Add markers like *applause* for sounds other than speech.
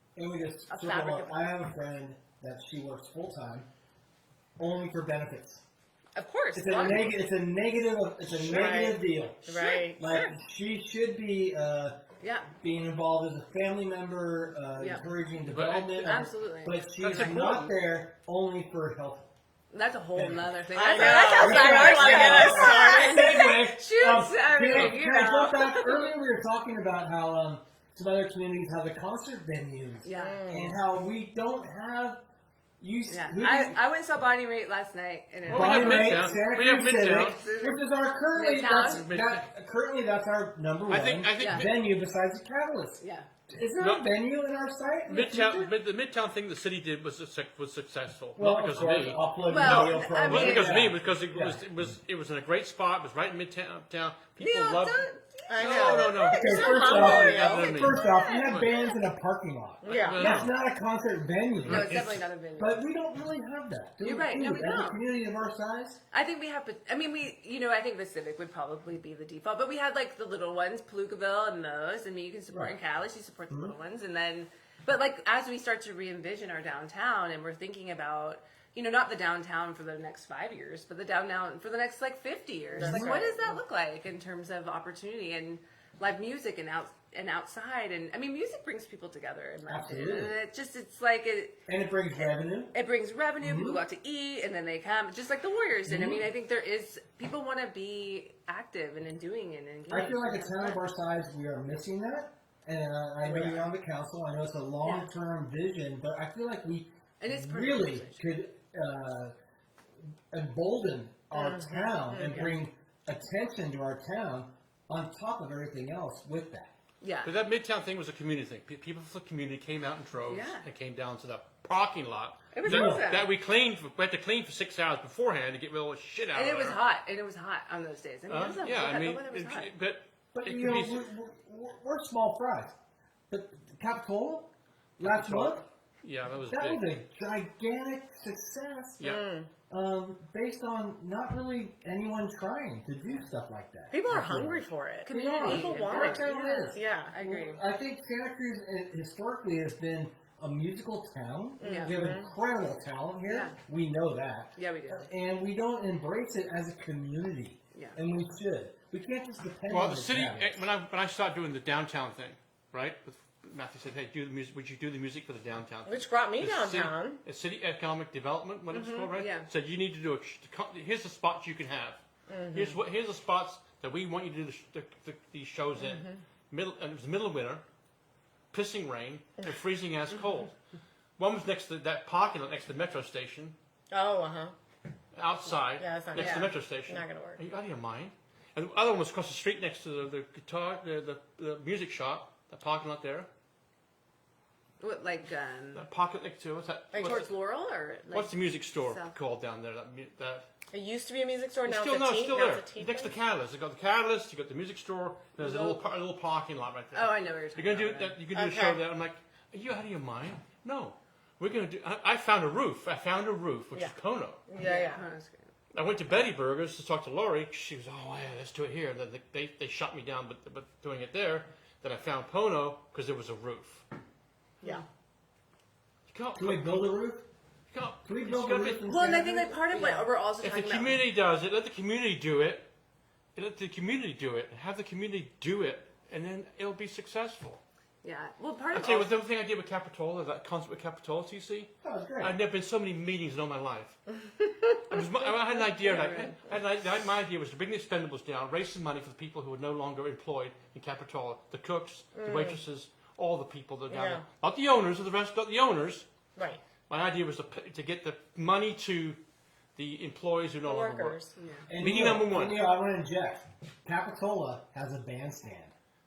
And we just A sort of fabric like- of- I have a friend that she works full time, only for benefits. Of course, It's a laundry. negative. It's a negative. It's a Right. negative deal. Right. Like Sure. she should be uh, Yeah, being involved as a family member, uh, Yeah. encouraging development. Absolutely. But she's That's important. not there only for health. that's a whole nother thing. I That's, know. that's I know. outside our Yeah. level. *laughs* Anyway, Shoot, um, I mean, yeah, you can I know. jump back? Earlier, we were talking about how um, some other communities have the concert venues, Yeah. and how we don't have. You, Yeah, who do you- I, I went and saw Bonnie Raitt last night, and it, Well, we have Bonnie Raitt, Midtown. Santa We have Cruz Midtown. Civic, which is our currently Midtown. that's, that, currently that's our number one I think I think Yeah. Mid- venue besides the Catalyst. yeah, Is there No. a venue in our site? in the Midtown, future? mid, the Midtown thing the city did was success- was successful. Well, not of because of, course, me. upload Well, video I program. It wasn't mean- because of me, Yeah. because it Yeah. was it was it was in a great spot. It was right in Midtown. Town. People Neil, loved. don't- I No, no, no. Okay, So first humble, off, yo. Neil. first off, we have bands in a parking lot. Yeah. That's not a concert venue. no, it's definitely not a venue. But we don't really have that. Do You're we? right, no, we As a don't. community of our size, I think we have. I mean, we. You know, I think the Civic would probably be the default, but we had like the little ones, Palookaville and those. I mean, you can support in Right. Calais, you support the little ones, and then. But like as we start to re-envision our downtown, and we're thinking about, you know, not the downtown for the next five years, but the downtown for the next like fifty years. That's like, what right. does that look like in terms of opportunity and live music and out and outside? And I mean, music brings people together. In my opinion. Absolutely. And it just it's like it and it brings revenue. it brings revenue. Mm-hmm. People go out to eat, and then they come, just like the Warriors. And I mean, I think there is people want to be active and in doing and engaged. I feel like a town of our size, we are missing that. And uh, I know Yeah. you're on the council. I know it's a long-term vision, but I feel like we And it's part of the really conversation. could uh, embolden our Uh-huh. town and bring attention to our town on top of everything else with that. yeah, But that Midtown thing was a community thing. Pe- People from the community came out in droves Yeah. and came down to the parking lot It was that, awesome. that we cleaned. For, we had to clean for six hours beforehand to get all the shit out and of it was there. hot, and it was hot on those days. I mean, Huh? it was a- Uh, yeah, I the mean, weather was it- hot. it- but But it you could know, be- we're, we're, we're small fries. But Capitola last month, yeah, that was that big. was a gigantic success. yeah. Mm. Um, based on not really anyone trying to do stuff like that. People are I feel hungry like. for it. Community. People Yeah. want it. Yeah. Yeah. I agree. I think Santa Cruz uh, historically has been a musical town. Yeah. We have incredible talent here. Yeah. We know that. Yeah, we do. And we don't embrace it as a community. Yeah. And we should. We can't just depend Well, on the city town. eh, when I when I started doing the downtown thing, right? With, Matthew said, "Hey, do the music. Would you do the music for the downtown?" thing?" Which brought me The city- downtown. Mm-hmm, the City, economic development, what it's called, right? yeah. Said you need to do a. sh- to co- Here's the spots you can have. Mm-hmm. Here's what. Here's the spots that we want you to do the, sh- the, the, these shows in. Mm-hmm. Middle. And it was middle of winter, pissing rain and freezing ass *laughs* cold. One was next to that parking lot next to the metro station Oh, uh huh. outside Yeah, that's not next to gonna- the metro station. not gonna work. Are you out of your mind? And the other one was across the street next to the, the guitar, the, the, the music shop, the parking lot there. What, like um, That pocket next to what's that? Like what's, towards Laurel or like, what's the music store South- called down there? That mu- that It used to be a music store. it's Now still it's a no, it's tea. still now there. it's a tea. next to place. Catalyst, you got the Catalyst, you got the music store. There's a little par- a little parking lot right there. Oh, I know what you're talking You're gonna about do now. that. You can do Okay. a show there. I'm like, are you out of your mind? No, we're gonna do. I, I found a roof. I found a roof, which Yeah. is Kono. yeah, yeah. Oh, that's great. I went to Betty Burgers to talk to Lori. She was, oh, yeah, let's do it here. Then they, they shot me down, but, but doing it there. Then I found Pono because there was a roof. You Yeah. can't, Can we build a roof? you can't, Can we it's build a gotta roof? be- in Well, and I Santa think Cruz? like part of what we're also if the talking about. community does it, let the community do it. And Let the community do it. Have the community do it, and then it'll be successful. yeah, well, part I of tell you what, also- the other thing I did with Capitola, that concert with Capitola, TC, That was Oh, great. I've never been to so many meetings in all my life. I, was, I had an idea. Like, I had an idea- my idea was to bring the expendables down, raise some money for the people who are no longer employed in Capitola, the cooks, the waitresses, all the people that are down Yeah. there. Not the owners of the rest, not the owners. Right. My idea was to, p- to get the money to the employees who no longer work. Workers. And Meeting Neil- number one. Neil, I want to inject. Capitola has a bandstand.